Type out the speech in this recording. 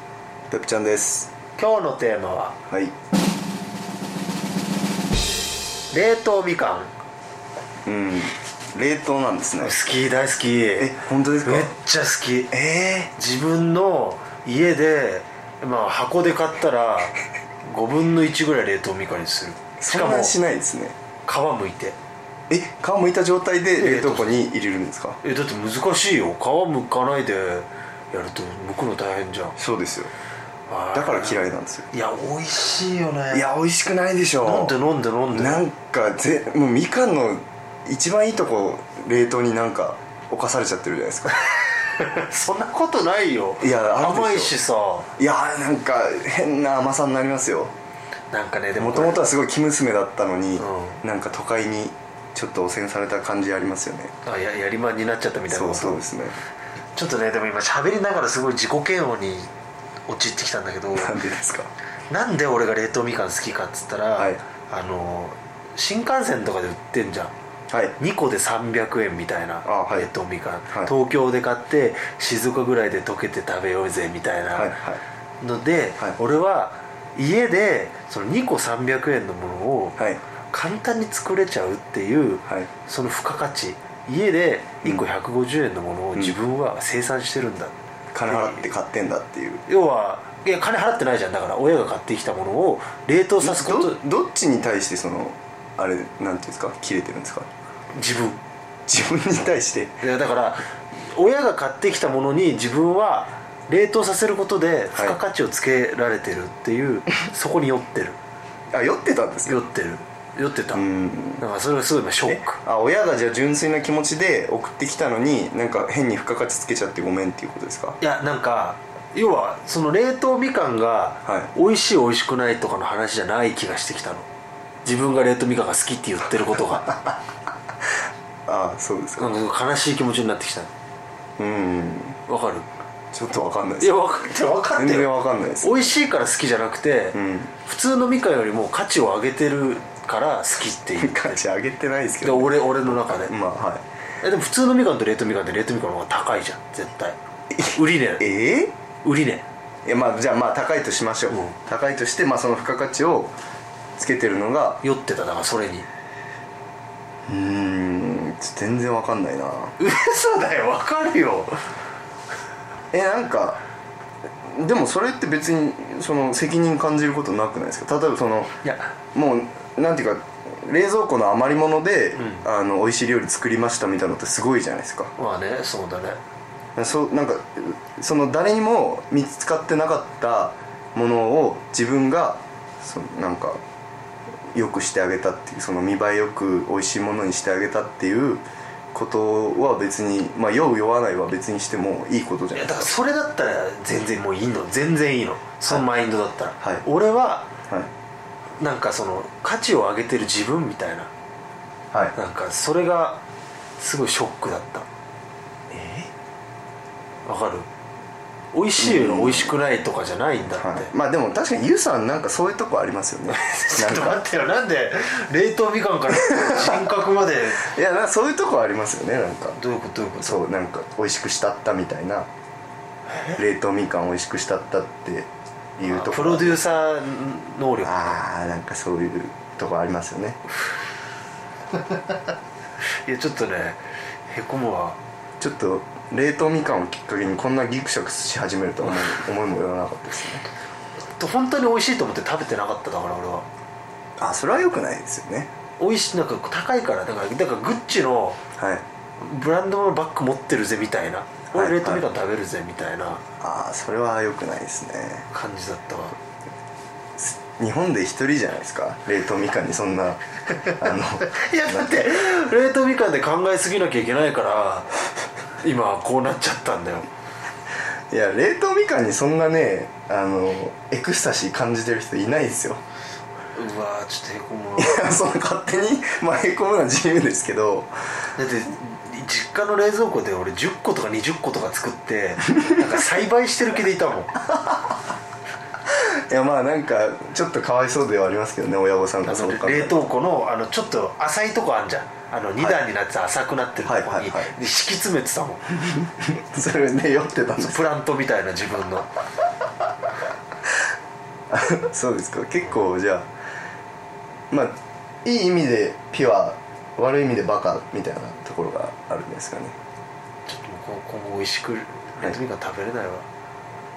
ペプちゃんです今日のテーマははい冷凍みかんうん冷凍なんですね好き大好きえ本当ですかめっちゃ好きえ自分の家で、まあ、箱で買ったら5分の1ぐらい冷凍みかんにするー、しそかんもな皮しないですねむいてえ皮剥いた状態で冷凍庫に入れるんですかえだって難しいよ皮むかないでやると剥くの大変じゃんそうですよだだから嫌いいなんですよいや美味しいよねいや美味しくないでしょ飲んで飲んで飲んでなんかぜもうみかんの一番いいとこ冷凍になんか侵されちゃってるじゃない ですかそんなことないよいやあるでしょ甘いしさいやーなんか変な甘さになりますよなんかねでももことれもとはすごい生娘だったのに、うなんか都会にちょっと汚染された感じありますよねあややりまんになっちゃったみたいなそこうとそうですねちょっとねでも今喋りながらすごい自己嫌悪に陥ってきたんだけ どなんでですかなんで俺が冷凍みかん好きかっつったら、はいあの新幹線とかで売ってんじゃんはい2個で300円みたいなあはい冷凍みかん、はい東京で買って静岡ぐらいで溶けて食べようぜみたいはいなはいので、はい俺は家でその2個300円のものをはい簡単に作れちゃうっていう、はいその付加価値家で1個150円のものを自分は生産してるんだ、金払って買ってんだっていう要はいや金払ってないじゃんだから親が買ってきたものを冷凍さすこどとどっちに対してそのあれなんていうんですか切れてるんですか自分自分に対していやだから親が買ってきたものに自分は冷凍させることで付加価値をつけられてるっていう、そこに酔ってるあ酔ってたんです酔よってる酔ってた、うんだからそれがすごい今ショッえクあ親がじゃあ純粋な気持ちで送ってきたのになんか変に付加価値つけちゃってごめんっていうことですかいやなんか要はその冷凍みかんがはい美味しい美味しくないとかの話じゃない気がしてきたの自分が冷凍みかんが好きって言ってることが ああそうですなかんか悲しい気持ちになってきたうんのわかるちょっとわかんないでいすや分かってる分かっ全てる然わかんないです美味しいから好きじゃなくて、うん普通のみかんよりも価値を上げてるから好きっていう価値上げてないですけでど俺俺の中で、まあはいえでも普通のみかんと冷凍みかんって冷凍みかんの方が高いじゃん絶対売りねえ売りねえいやまあじゃあまあ高いとしましょう、うん高いとしてまあその付加価値をつけてるのが酔ってただからそれにうーんちょっと全然わかんないな嘘だよ分かるよえなんかでもそれって別にその責任感じることなくないですか例えばそのいやもうなんていうか冷蔵庫の余り物で、あの美味しい料理作りましたみたいなのってすごいじゃないですかまあねそうだねそうなんかその誰にも見つかってなかったものを自分がそのなんかよくしてあげたっていうその見栄えよく美味しいものにしてあげたっていうことは別にまあ酔う酔わないは別にしてもいいことじゃいやないだかでらすそれだったら全然もういいの全然いいのそのマインドだったら、はい俺はかはいなんかその価値を上げてる自分みたいなはいなんかそれがすごいショックだったえわかる美味しいより美味しくないとかじゃないんだって、はい、まあでも確かにユウさんなんかそういうとこありますよね ちょなっんとか待ってよなんで冷凍みかんから人格までいやなそういうとこありますよねなんかどういうことどういうことそうなんか美味しくしたったみたいな冷凍みかん美味しくしたったっていうとこプロデューサー能力ああなんかそういうとこありますよねいやちょっとねへこむわちょっと冷凍みかんをきっかけにこんなギクシャクし始めるとは 思い思いもよらなかったですねと本当に美味しいと思って食べてなかっただから俺はあそれは良くないですよね美味しいなんか高いからだからだからグッチのはいブランドのバッグ持ってるぜみたいなは俺い冷凍みかん食べるぜみたいなああそれは良くないですね感じだったわ 日本で一人じゃないですか冷凍みかんにそんなあの いやだって冷凍みかんで考えすぎなきゃいけないから今こうなっちゃったんだよいや冷凍みかんにそんなねあのエクスタシー感じてる人いないですよ うわーちょっとへこむわいやその勝手にまあへこむのは自由ですけど だって実家の冷蔵庫で俺10個とか20個とか作ってなんか栽培してる気でいたもんいやまあなんかちょっとかわいそうではありますけどね親御さんあがそうのか冷凍庫のあのちょっと浅いとこあんじゃんあの2段になってた浅くなってるとこに、はいはいはいで敷き詰めてたもん それで酔ってたんですプラントみたいな自分のそうですか結構じゃあまあいい意味でピュア悪い意味でバカみたいなところがあるんですかねちょっともう今今後美味しくレッドミンガン食べれないわ